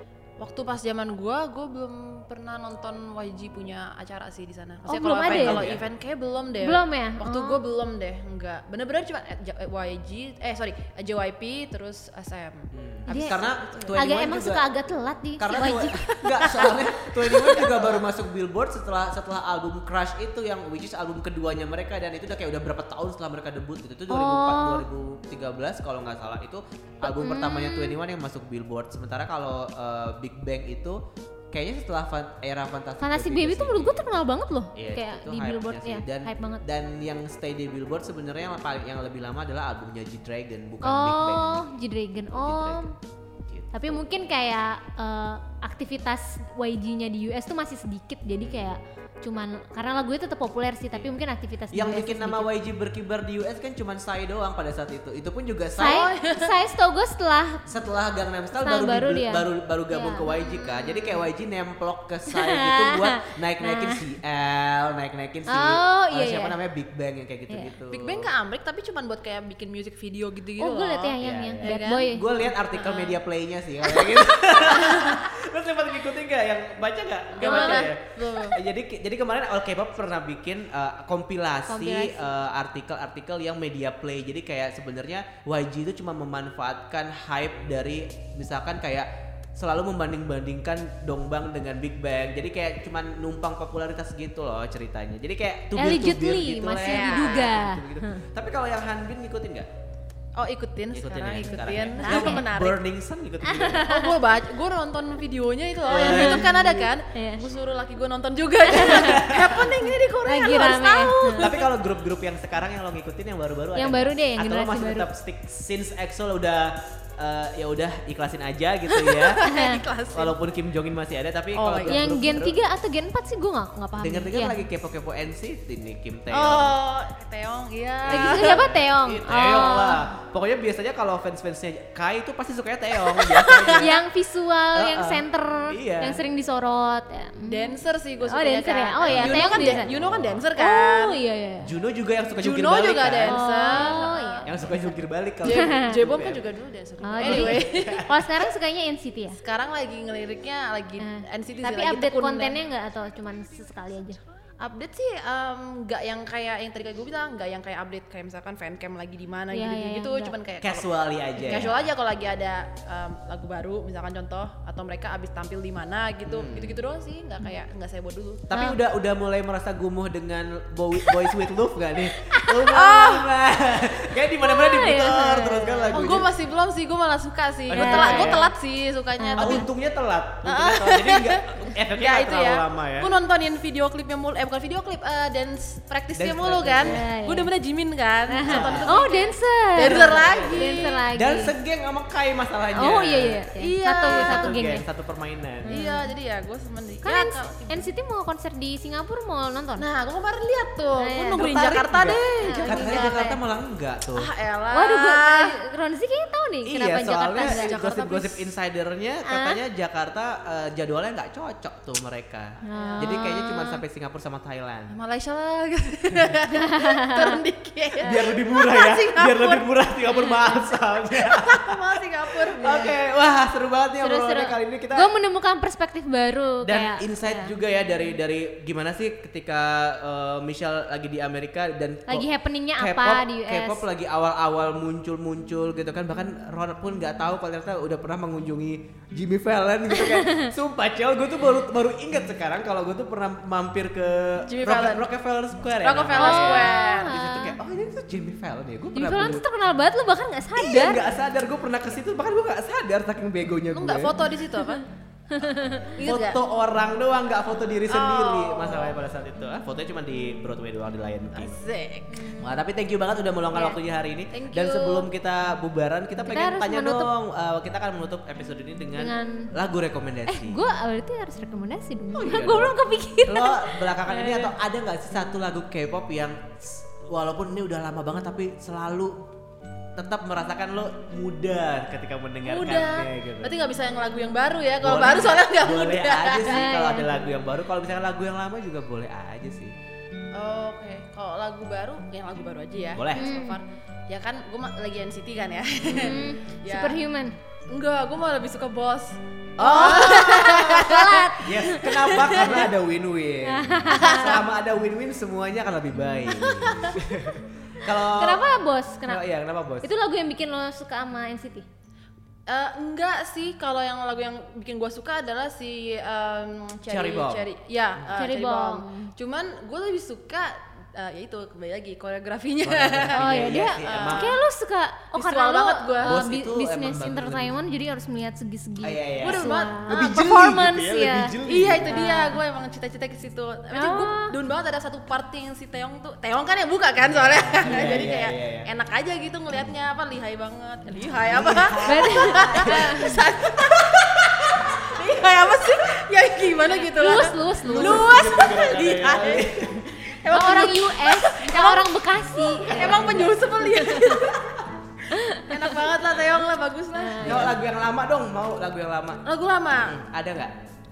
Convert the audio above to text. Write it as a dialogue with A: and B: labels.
A: Waktu pas zaman gua, gua belum pernah nonton YG punya acara sih di sana. Maksudnya
B: belum
A: kalau event,
B: ya?
A: kalau
C: Ya?
A: event kayak belum deh.
B: Belum ya?
A: Waktu
B: Oh.
A: gua belum deh, enggak. Bener-bener cuma YG, eh sorry, JYP terus SM.
B: Jadi
C: karena 21
B: agak emang
C: juga-
B: suka agak telat di
C: karena
B: si YG.
C: Enggak soalnya 21 juga baru masuk Billboard setelah setelah album Crush itu yang which is album keduanya mereka dan itu udah kayak udah berapa tahun setelah mereka debut gitu itu 2004 2013 kalau nggak salah itu album
B: Hmm.
C: pertamanya 21 yang masuk Billboard sementara kalau uh, Big Bang itu kayaknya setelah fan- era Fantastic
B: Fantasy
C: Baby
B: Baby
C: ke
B: tuh menurut gue terkenal banget loh.
C: Iya,
B: kayak
C: itu
B: di Billboard
C: sih.
B: ya,
C: dan
B: hype banget.
C: dan yang stay di Billboard sebenarnya yang paling yang lebih lama adalah albumnya G Dragon bukan Big Bang
B: Oh, G-Dragon. Oh.
C: G-Dragon. Gitu.
B: Tapi mungkin kayak eh, aktivitas YG-nya di US tuh masih sedikit. Jadi kayak cuman karena lagunya tetap populer sih, tapi mungkin aktivitas
C: yang bikin nama
B: sedikit.
C: YG berkibar di US kan cuma Psy doang pada saat itu. Itu pun juga Psy
B: Saya saya setahu gue setelah
C: setelah Gangnam Style baru
B: baru
C: baru,
B: dia.
C: baru baru gabung
B: Iya.
C: ke YG kan. Jadi kayak YG nemplok ke Psy gitu buat naik-naikin si L, naik-naikin si
B: Oh,
C: eh,
B: iya,
C: siapa
B: iya.
C: namanya Big Bang yang kayak gitu-gitu.
A: Big Bang ke Amrik tapi cuman buat kayak bikin music video gitu-gitu
B: Oh, gue liat ya yang
C: Iya,
B: yang
C: iya.
B: Bad
A: Iya?
B: Boy.
C: Gue lihat artikel media playnya sih kayak gitu. Lo sempat ngikutin gak yang baca gak? Gak baca ya? Eh, jadi jadi kemarin All K-pop pernah bikin uh, kompilasi uh, artikel-artikel yang media play. Jadi kayak sebenarnya YG itu cuma memanfaatkan hype dari misalkan kayak selalu membanding-bandingkan Dongbang dengan Big Bang. Jadi kayak cuman numpang popularitas gitu loh ceritanya. Jadi kayak tubir-tubir gitu
B: masih
C: lah.
B: diduga.
C: Gitu-gitu. Tapi kalau yang Hanbin ngikutin gak?
A: Oh ikutin, sekarang
C: ya,
A: ikutin.
C: sekarang ya.
A: Itu
C: Yang
A: menarik.
C: Burning Sun ngikutin juga.
A: Oh gue baca, gue nonton videonya itu loh yang YouTube kan ada kan.
B: Iya.
A: Gue suruh laki gue nonton juga. Happening ini di Korea
B: Lagi
A: lu harus tahu.
C: Tapi kalau grup-grup yang sekarang yang lo ngikutin yang baru-baru
B: Yang
C: ada
B: baru
C: nggak?
B: deh, yang
C: Atau lo masih
B: baru.
C: tetap stick since EXO udah eh, ya udah ikhlasin aja gitu ya.
A: Ikhlasin.
C: Walaupun Kim Jong Un masih ada tapi
A: Oh
C: kalau grup-grup
B: yang Gen
C: baru-
B: 3 atau Gen 4 sih gue gak, nggak paham.
C: Dengar-dengar
B: Iya.
C: lagi kepo-kepo NCT nih Kim Taeyong.
A: Oh, Teong, iya.
B: Lagi suka siapa Teong?
C: Ih, Taeyong
B: Oh.
C: lah. Pokoknya biasanya kalau fans-fansnya Kai itu pasti sukanya Taeyong biasanya.
B: yang visual, yang
C: Uh-uh.
B: center,
C: Iya.
B: yang sering disorot. Ya. Hmm.
A: Dancer sih gue
B: Oh,
A: suka
B: dancer ya? Oh, iya, Taeyong
A: kan,
B: dancer.
A: dan- Yuno kan dancer kan.
B: Oh iya iya.
C: Juno juga yang suka jungkir
A: Juno
C: balik
A: juga
C: kan.
A: dancer.
B: Oh iya.
C: Yang suka jungkir balik kalau
A: J- J-Bom kan juga dulu dancer.
B: Oh,
A: anyway,
B: jadi kalau sekarang sukanya NCT ya?
A: sekarang lagi ngeliriknya lagi
B: Eh,
A: NCT sih,
B: Tapi update kontennya nggak atau cuman sesekali aja?
A: Update sih nggak yang kayak yang tadi kayak gue bilang nggak yang kayak update kayak misalkan fancam lagi di mana
B: Iya,
A: gitu
B: iya,
A: gitu
B: iya,
A: cuman kayak kalau-
C: casually aja. ya.
A: casual aja kalau lagi ada em, lagu baru misalkan contoh atau mereka abis tampil di mana gitu
C: Hmm.
A: gitu gitu doang sih nggak kayak nggak saya buat dulu
C: Tapi
B: Ah.
C: udah udah mulai merasa gumuh dengan Boy- Boys with Love gak nih? Oh. Kayak di mana-mana diputar terus kan
A: oh
C: lagunya.
A: gue masih belum sih gue malah suka sih gue
C: Iya,
A: telat gue
C: iya.
A: telat sih sukanya
C: Oh,
A: tapi
C: untungnya telat. Untungnya telat. Jadi enggak efeknya
A: ya
C: nggak
A: itu
C: terlalu
A: ya,
C: lama ya.
A: gue nontonin video klipnya mulu, eh bukan video klip, eh dance praktisnya
C: Dance
A: mulu kan,
B: iya,
A: gue
B: iya.
A: udah bener Jimin kan, nonton itu
B: Oh dancer.
A: Dancer lagi.
B: Dancer lagi.
C: Dan segeng sama Kai masalahnya.
B: Oh iya iya.
A: Iya.
B: Satu satu geng
C: geng,
B: ya.
C: satu permainan.
A: Iya, jadi ya gue semen nih.
B: Kan
A: Ya,
B: NCT mau konser di Singapura mau nonton?
A: Nah, gue kemarin lihat tuh,
B: Nah,
A: gue
B: iya.
A: nungguin Jakarta deh.
C: Katanya
B: Jakarta
C: Jakarta malah enggak tuh.
A: Ah elah.
B: Waduh, gue Ronzi kayaknya tahu nih
C: Iya,
B: kenapa Jakarta
C: soalnya
B: enggak.
C: Gosip-gosip insidernya katanya Jakarta eh, jadwalnya nggak cocok tuh mereka.
B: Ah.
C: Jadi kayaknya cuma sampai Singapura sama Thailand.
A: Malaysia lah. Turun dikit.
C: Biar lebih murah ya.
A: Singapura.
C: Biar lebih murah Singapura mahal soalnya.
A: Mau Singapura.
C: Oke, wah seru banget nih
B: Seru-seru.
C: obrolannya kali ini kita
B: Gue menemukan perspektif baru
C: dan
B: kayak
C: insight
B: ya.
C: juga ya dari dari gimana sih ketika uh, Michelle lagi di Amerika dan
B: Lagi happeningnya apa di US.
C: K-pop lagi awal-awal muncul-muncul gitu kan bahkan Ron pun nggak tahu kalau ternyata udah pernah mengunjungi Jimmy Fallon gitu kan. Sumpah Cel, gue tuh baru baru ingat sekarang kalau gue tuh pernah mampir ke
A: Jimmy
C: Rock-
A: Fallon.
C: Rockefeller Square ya.
A: Rockefeller
C: namanya.
A: Square.
C: Di situ kayak oh ini tuh Jimmy Fallon ya. Gue
B: Jimmy
C: pernah
B: Fallon tuh terkenal banget lu bahkan nggak
C: Iya
B: sadar.
C: nggak sadar gue pernah ke situ bahkan gue nggak sadar saking begonya
A: Lu
C: gue.
A: nggak foto di situ apa?
C: Foto orang doang nggak foto diri sendiri
A: Oh.
C: masalahnya pada saat itu ah, fotonya cuma di Broadway doang di Lion King
A: Asik.
C: Wah, tapi thank you banget udah meluangkan
B: Yeah.
C: waktunya hari ini.
A: Thank
C: Dan
A: you.
C: sebelum kita bubaran, kita,
B: Kita
C: pengen tanya
B: menutup-
C: dong. eh, kita akan menutup episode ini dengan,
B: Dengan-
C: lagu
B: Eh,
C: rekomendasi.
B: gue berarti harus rekomendasi dong.
C: Oh,
B: gue
C: iya
B: belum
C: dong.
B: kepikiran.
C: Lo belakangan ini
B: Iya,
C: atau ada nggak sih satu lagu K-pop yang walaupun ini udah lama banget tapi selalu tetap merasakan lo muda ketika mendengarkannya
A: Mudah.
C: gitu.
A: Berarti nggak bisa yang lagu yang baru ya. Kalau
C: Boleh.
A: baru soalnya nggak
C: Boleh
A: mudah.
C: aja sih
B: Iya,
C: kalau ada lagu yang baru. Kalau misalnya lagu yang lama juga boleh aja sih.
A: Oke, kalau lagu baru, yang lagu baru aja ya.
C: Boleh.
A: So far. Ya kan, gue lagi NCT kan ya.
B: Hmm,
A: Ya.
B: Superhuman.
A: Enggak, gue malah lebih suka Boss.
C: Oh. yes, kenapa? Karena ada win-win. Selama ada win-win semuanya akan lebih baik. Kalau
B: Kenapa bos? Kenapa?
C: Iya, kenapa bos?
B: Itu lagu yang bikin lo suka sama NCT?
A: Eh, enggak sih, kalau yang lagu yang bikin gue suka adalah si um,
C: Cherry Bomb.
A: ya, eh,
B: Cherry
A: Cherry
B: Bomb.
A: Bomb. Cuman gue lebih suka eh, ya itu kembali lagi koreografinya.
B: Oh ya
C: iya
B: dia,
C: emang.
B: kayak lo suka, oh karena lo
A: banget gua.
B: uh, bi- bisnis entertainment jadi harus melihat segi-segi
C: Ah, iya, iya.
B: Visual.
A: banget, lebih
C: jeli
B: performance
C: gitu ya,
B: ya.
A: Iya itu dia, gue emang cita-cita ke situ. Tapi gue
B: Oh.
A: down banget ada satu part yang si Teong tuh, Teong kan yang buka kan soalnya, jadi
C: iya,
A: kayak
C: iya, iya.
A: enak aja gitu ngelihatnya apa lihai banget, lihai apa? Lihai apa sih? Ya gimana gitu lah.
B: luas, luas, luas.
A: Luas,
C: Iya,
A: lihai.
B: Emang orang US, emang orang Bekasi.
A: Emang penyusup lihat. enak banget lah Teong lah, bagus lah.
C: Kalau lagu yang lama dong, mau lagu yang lama.
A: Lagu lama.
C: Ada nggak?